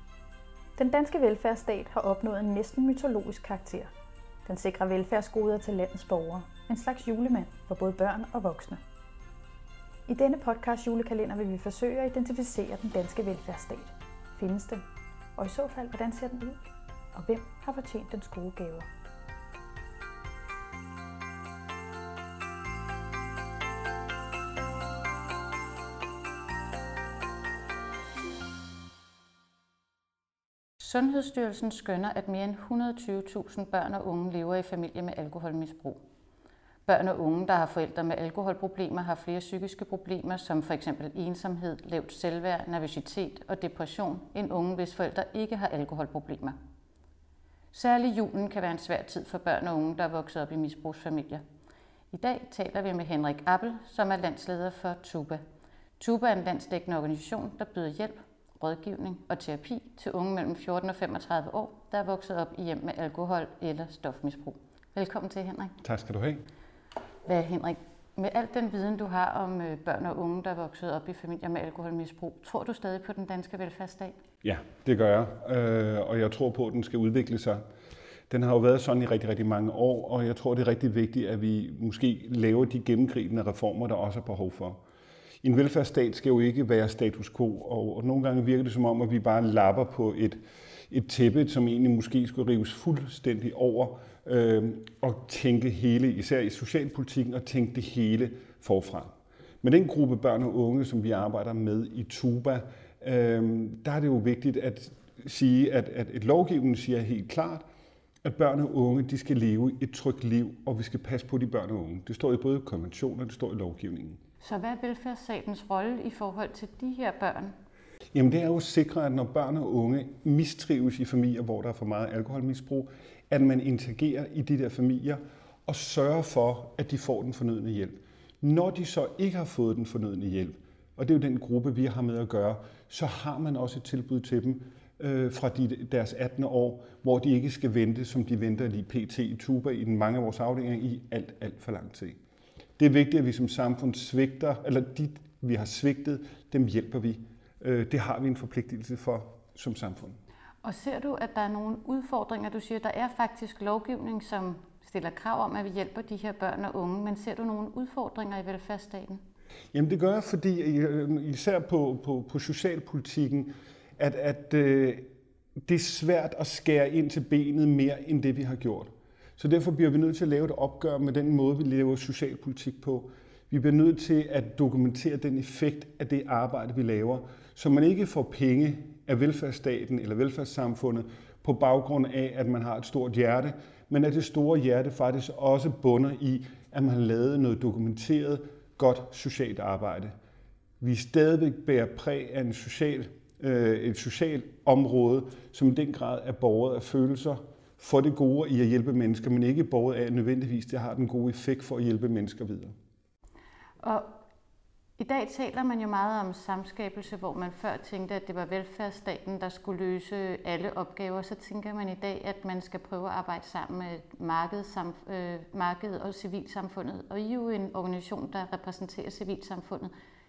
Den danske velfærdsstat har opnået en næsten mytologisk karakter. Den sikrer velfærdsgoder til landets borgere. En slags julemand for både børn og voksne. I denne podcast julekalender vil vi forsøge at identificere den danske velfærdsstat. Findes den? Og i så fald, hvordan ser den ud? Og hvem har fortjent dens gode gaver? Sundhedsstyrelsen skønner, at mere end 120.000 børn og unge lever i familie med alkoholmisbrug. Børn og unge, der har forældre med alkoholproblemer, har flere psykiske problemer, som f.eks. ensomhed, lavt selvværd, nervøsitet og depression, end unge, hvis forældre ikke har alkoholproblemer. Særlig julen kan være en svær tid for børn og unge, der er vokset op i misbrugsfamilier. I dag taler vi med Henrik Appel, som er landsleder for TUBA. TUBA er en landsdækkende organisation, der byder hjælp rådgivning og terapi til unge mellem 14 og 35 år, der er vokset op i hjem med alkohol eller stofmisbrug. Velkommen til, Henrik. Tak skal du have. Hvad, Henrik, med al den viden, du har om øh, børn og unge, der er vokset op i familier med alkoholmisbrug, tror du stadig på den danske velfærdsstat? Ja, det gør jeg, øh, og jeg tror på, at den skal udvikle sig. Den har jo været sådan i rigtig, rigtig mange år, og jeg tror, det er rigtig vigtigt, at vi måske laver de gennemgribende reformer, der også er behov for en velfærdsstat skal jo ikke være status quo, og, og nogle gange virker det som om, at vi bare lapper på et, et tæppe, som egentlig måske skulle rives fuldstændig over, øh, og tænke hele, især i socialpolitikken, og tænke det hele forfra. Med den gruppe børn og unge, som vi arbejder med i Tuba, øh, der er det jo vigtigt at sige, at, at et lovgivning siger helt klart, at børn og unge de skal leve et trygt liv, og vi skal passe på de børn og unge. Det står i både konventioner, det står i lovgivningen. Så hvad er velfærdsstatens rolle i forhold til de her børn? Jamen det er jo at sikre, at når børn og unge mistrives i familier, hvor der er for meget alkoholmisbrug, at man interagerer i de der familier og sørger for, at de får den fornødne hjælp. Når de så ikke har fået den fornødne hjælp, og det er jo den gruppe, vi har med at gøre, så har man også et tilbud til dem øh, fra de, deres 18. år, hvor de ikke skal vente, som de venter lige pt. i tuber i den mange af vores afdelinger i alt, alt for lang tid. Det er vigtigt, at vi som samfund svigter, eller de, vi har svigtet, dem hjælper vi. Øh, det har vi en forpligtelse for som samfund. Og ser du, at der er nogle udfordringer? Du siger, at der er faktisk lovgivning, som stiller krav om, at vi hjælper de her børn og unge, men ser du nogle udfordringer i velfærdsstaten? Jamen det gør jeg, fordi øh, især på, på, på socialpolitikken, at, at øh, det er svært at skære ind til benet mere end det, vi har gjort. Så derfor bliver vi nødt til at lave et opgør med den måde, vi laver socialpolitik på. Vi bliver nødt til at dokumentere den effekt af det arbejde, vi laver, så man ikke får penge af velfærdsstaten eller velfærdssamfundet på baggrund af, at man har et stort hjerte, men at det store hjerte faktisk også bunder i, at man har lavet noget dokumenteret, godt socialt arbejde. Vi stadigvæk bærer præg af en social, øh, et socialt område, som i den grad er borget af følelser, for det gode i at hjælpe mennesker, men ikke båret af, at nødvendigvis det har den gode effekt for at hjælpe mennesker videre. Og i dag taler man jo meget om samskabelse, hvor man før tænkte, at det var velfærdsstaten, der skulle løse alle opgaver. Så tænker man i dag, at man skal prøve at arbejde sammen med markedet, øh, markedet og civilsamfundet. Og I er jo en organisation, der repræsenterer civilsamfundet.